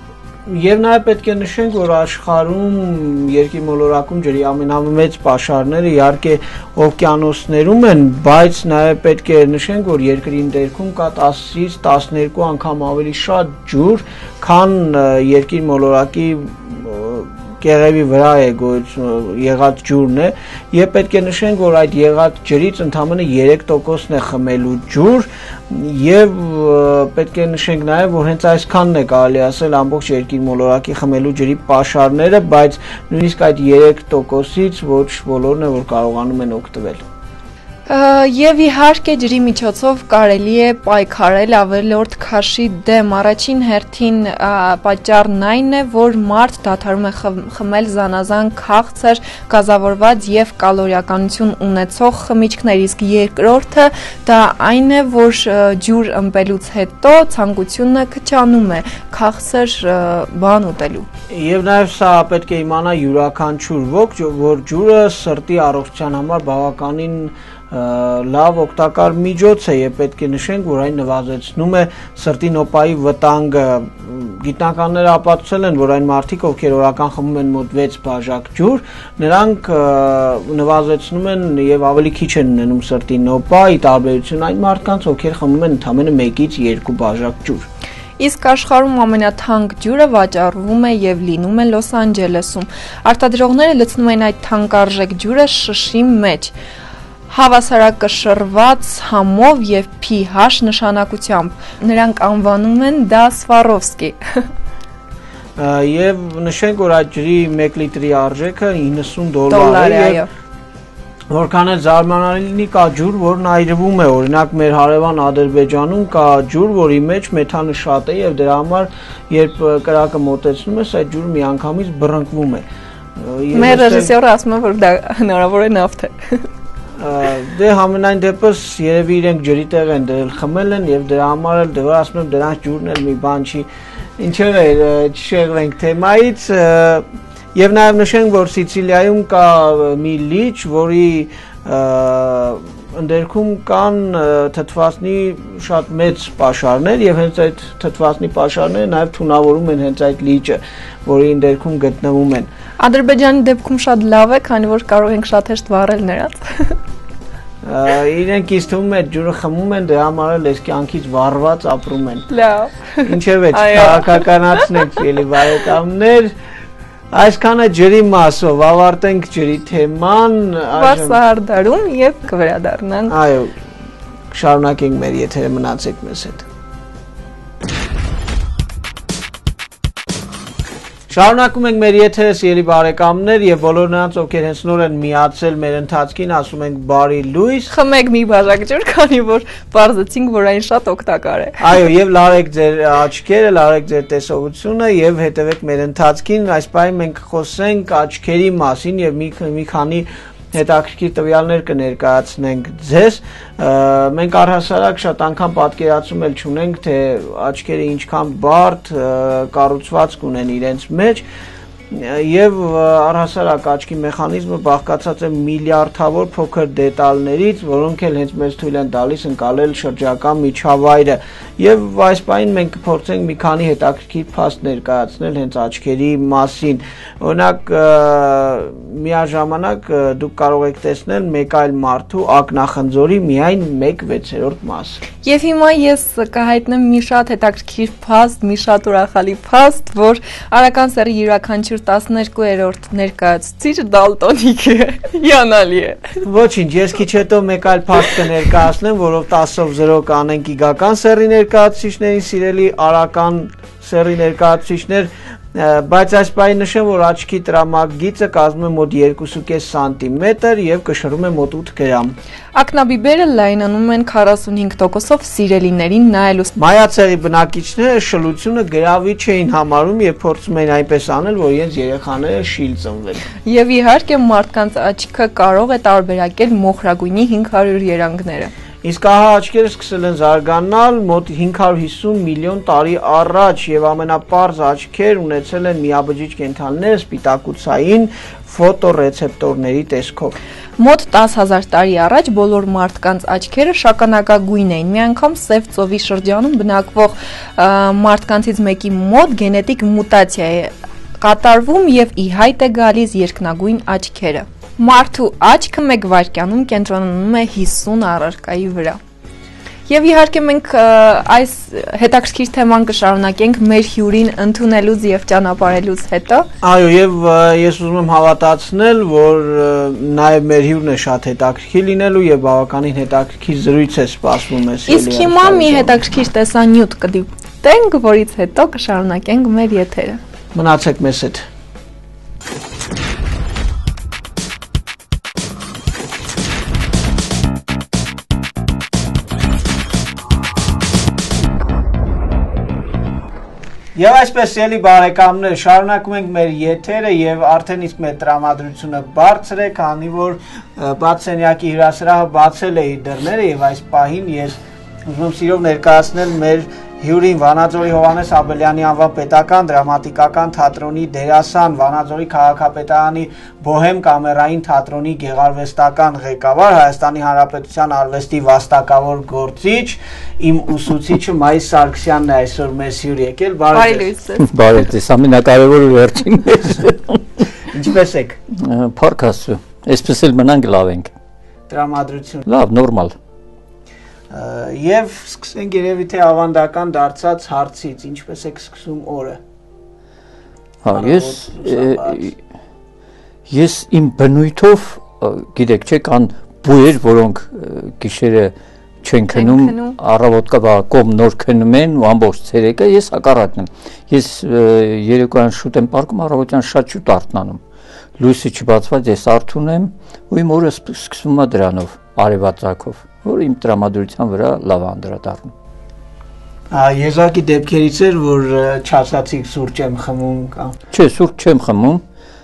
Եվ նաև պետք է նշենք, որ աշխարհում երկրի մոլորակում ջրի ամենամեծ պաշարները իհարկե օվկիանոսներում են, բայց նաև պետք է նշենք, որ երկրի ներքում կա 10-ից 12 անգամ ավելի շատ ջուր, քան երկրի մոլորակի կեղևի վրա է գոյություն եղած ջուրն է եւ պետք է նշենք որ այդ եղած ջրից ընդամենը 3%-ն է խմելու ջուր եւ պետք է նշենք նաեւ որ հենց այսքանն է կարելի ասել ամբողջ երկիր մոլորակի խմելու ջրի pašարները բայց նույնիսկ այդ 3%-ից ոչ բոլորն է որ կարողանում են օգտվել Եվ իհարկե ջրի միջոցով կարելի է պայքարել ավելորդ քաշի դեմ։ Առաջին հերթին պատճառն այն է, որ մարդ դադարում է խմել զանազան քաղցր, գազավորված եւ կալորիականություն ունեցող խմիչքներ, իսկ երկրորդը դա այն է, որ ջուր ըմպելուց հետո ցանկությունը քչանում է քաղցր բան ուտելու։ Եվ նաև սա պետք է իմանա յուրաքանչյուր ոք, որ ջուրը սրտի առողջության համար բավականին լավ օգտակար միջոց է եւ պետք է նշենք, որ այն նվազեցնում է սրտի նոպայի վտանգը։ Գիտնականները ապացուցել են, որ այն մարդիկ, ովքեր օրական խմում են մոտ 6 բաժակ ջուր, նրանք նվազեցնում են եւ ավելի քիչ են ունենում սրտի նոպա, ի տարբերություն այն մարդկանց, ովքեր խմում են ընդամենը 1-ից 2 բաժակ ջուր։ Իսկ աշխարհում ամենաթանկ ջուրը վաճառվում է եւ լինում է Լոս Անջելեսում։ Արտադրողները լցնում են այդ թանկարժեք ջուրը շշի մեջ հավասարակշռված համով եւ pH նշանակությամբ։ Նրանք անվանում են դա Սվարովսկի։ Եվ նշենք, որ այդ ջրի 1 լիտրի արժեքը 90 դոլար է եւ Որքան էլ զարմանալի կա ջուր, որն այրվում է, օրինակ մեր հարևան Ադրբեջանում կա ջուր, որի մեջ մեթանը շատ է եւ դրա համար երբ կրակը մոտեցնում ես, այդ ջուրը միանգամից բռնկվում է։ Մեր ռեժիսորը ասում է, որ դա հնարավոր է նավթ է դե համենայն դեպս երևի իրենք ջրի տեղ են դրել խմել են եւ դրա համար էլ դրա ասում եմ դրանց ջուրն էլ մի բան չի ինչեր է չշեղվենք թեմայից եւ նաեւ նշենք որ Սիցիլիայում կա մի լիճ որի ընդերքում կան թթվածնի շատ մեծ pašարներ եւ հենց այդ թթվածնի pašարները նաեւ թունավորում են հենց այդ լիճը, որի ընդերքում գտնվում են։ Ադրբեջանի դեպքում շատ լավ է, քանի որ կարող ենք շատ հեշտ վառել նրանց իրենք ինձ թվում է ջուրը խմում են, դրա համար էլ այս կյանքից վառված ապրում են։ Լավ։ Ինչև է քաղաքականացնենք էլի բարեկամներ։ Այսքանը ջրի մասով ավարտենք ջրի թեման, Վարսարդարում եւ կվերադառնանք։ Այո, շարունակենք մեր եթերը մնացեք մեզ հետ։ Շարունակում ենք մեր եթերը սիրելի բարեկամներ եւ բոլոր նրանց, ովքեր հենց նոր են միացել մեր ընթացքին, ասում ենք բարի լույս։ Խմեք մի բաժակ ջուր, քանի որ բարձեցինք, որ այն շատ օգտակար է։ Այո, եւ լարեք ձեր աչքերը, լարեք ձեր տեսողությունը եւ հետեւեք մեր ընթացքին։ Այս պահին մենք խոսենք աչքերի մասին եւ մի մի քանի հետաքրքիր տվյալներ կներկայացնենք ձեզ։ Մենք առհասարակ շատ անգամ պատկերացում էլ չունենք, թե աչքերը ինչքան բարդ կառուցվածք ունեն իրենց մեջ, եւ առհասարակ աչքի մեխանիզմը բաղկացած է միլիարդավոր փոքր դետալներից, որոնք էլ հենց մեզ թույլ են տալիս ընկալել շրջակա միջավայրը։ Եվ այս պայն մենք կփորձենք մի քանի հետաքրքիր փաստ ներկայացնել հենց աչքերի մասին։ Օրինակ միաժամանակ դուք կարող եք տեսնել մեկ այլ մարդու ակնախնձորի միայն 1/6-րդ մասը։ Եվ հիմա ես կհայտնեմ մի շատ հետաքրքիր փաստ, մի շատ ուրախալի փաստ, որ արական սերի յուրաքանչյուր 12-րդ ներկայացուցիչ դալտոնիկ է։ Յանալի է։ Ոչինչ, ես քիչ հետո մեկ այլ փաստ կներկայացնեմ, որով 10-ով 0 կանենք իգական սերի ներկայացուցիչներին, սիրելի արական սերի ներկայացուցիչներ, բայց այս պահի նշեմ, որ աչքի տրամագիծը կազմում է մոտ 2.5 սանտիմետր եւ կշռում է մոտ 8 գրամ։ Ակնաբիբերը լայնանում են 45%-ով սիրելիներին նայելուց։ Մայացեղի բնակիչները շլությունը գրավիչ էին համարում եւ փորձում էին այնպես անել, որ իրենց երեխաները շիլ ծնվեն։ Եվ իհարկե մարդկանց աչքը կարող է տարբերակել մոխրագույնի 500 երանգները։ Իսկ ահա աչքերը սկսել են զարգանալ մոտ 550 միլիոն տարի առաջ եւ ամենապարզ աչքեր ունեցել են միաբջիջ կենթանիները սպիտակուցային ֆոտոռեցեպտորների տեսքով։ Մոտ 10000 տարի առաջ բոլոր մարդկանց աչքերը շագանակագույն էին։ Մի անգամ Սև ծովի շրջանում բնակվող մարդկանցից մեկի մոտ գենետիկ մուտացիա է կատարվում եւ ի հայտ է գալիս երկնագույն աչքերը։ Մարդու աչքը 1 վայրկյանում կենտրոնանում է 50 առարկայի վրա։ Եվ իհարկե մենք այս հետաքրքիր թեման կշարունակենք մեր հյուրին ընդունելուց եւ ճանապարհելուց հետո։ Այո, եւ ես ուզում եմ հավատացնել, որ նաեւ մեր հյուրն է շատ հետաքրքիր լինելու եւ բավականին հետաքրքիր զրույց է սպասվում մեզ։ Իսկ հիմա մի հետաքրքիր տեսանյութ կդիտենք, որից հետո կշարունակենք մեր եթերը։ Մնացեք մեզ հետ։ Եվ այսպես ելի բարեկամներ, շարունակում ենք մեր եթերը եւ արդեն իսկ մեր տրամադրությունը բարձր է, քանի որ Բացենյակի հյուրասրահը բացել է իր դռները եւ այս պահին ես ուզում սիրով ներկայացնել մեր հյուրին Վանաձորի Հովանես Աբելյանի անվան պետական դրամատիկական թատրոնի դերասան, Վանաձորի քաղաքապետարանի Բոհեմ կամերային թատրոնի գեղարվեստական ղեկավար, Հայաստանի Հանրապետության արվեստի վաստակավոր գործիչ, իմ ուսուցիչը Մայիս Սարգսյանն է այսօր մեզ հյուր եկել։ Բարի լույս։ Բարի լույս, ամենակարևորը վերջինն է։ Ինչպե՞ս եք։ Փառք Աստծո։ Այսպես էլ մնանք լավ ենք։ Տրամադրություն։ Լավ, նորմալ Եվ սկսենք երևի թե ավանդական դարձած հարցից, ինչպես եք սկսում օրը։ Հա, ես ես իմ բնույթով, գիտեք, չէ, կան բույր, որոնք գիշերը չեն քնում, առավոտ կա կողմ նոր քնում են ու ամբողջ ցերեկը ես հակառակն եմ։ Ես երեկոյան շուտ եմ պարկում, առավոտյան շատ շուտ արթնանում։ Լույսը չբացված ես արթուն եմ ու իմ օրը սկսվում է դրանով, արևածագով որը իմ տրամադրության վրա լավ անդրադառնում։ եզակի դեպքերից էր, որ չասացիք սուրճ եմ խմում կամ Չէ, սուրճ չեմ խմում։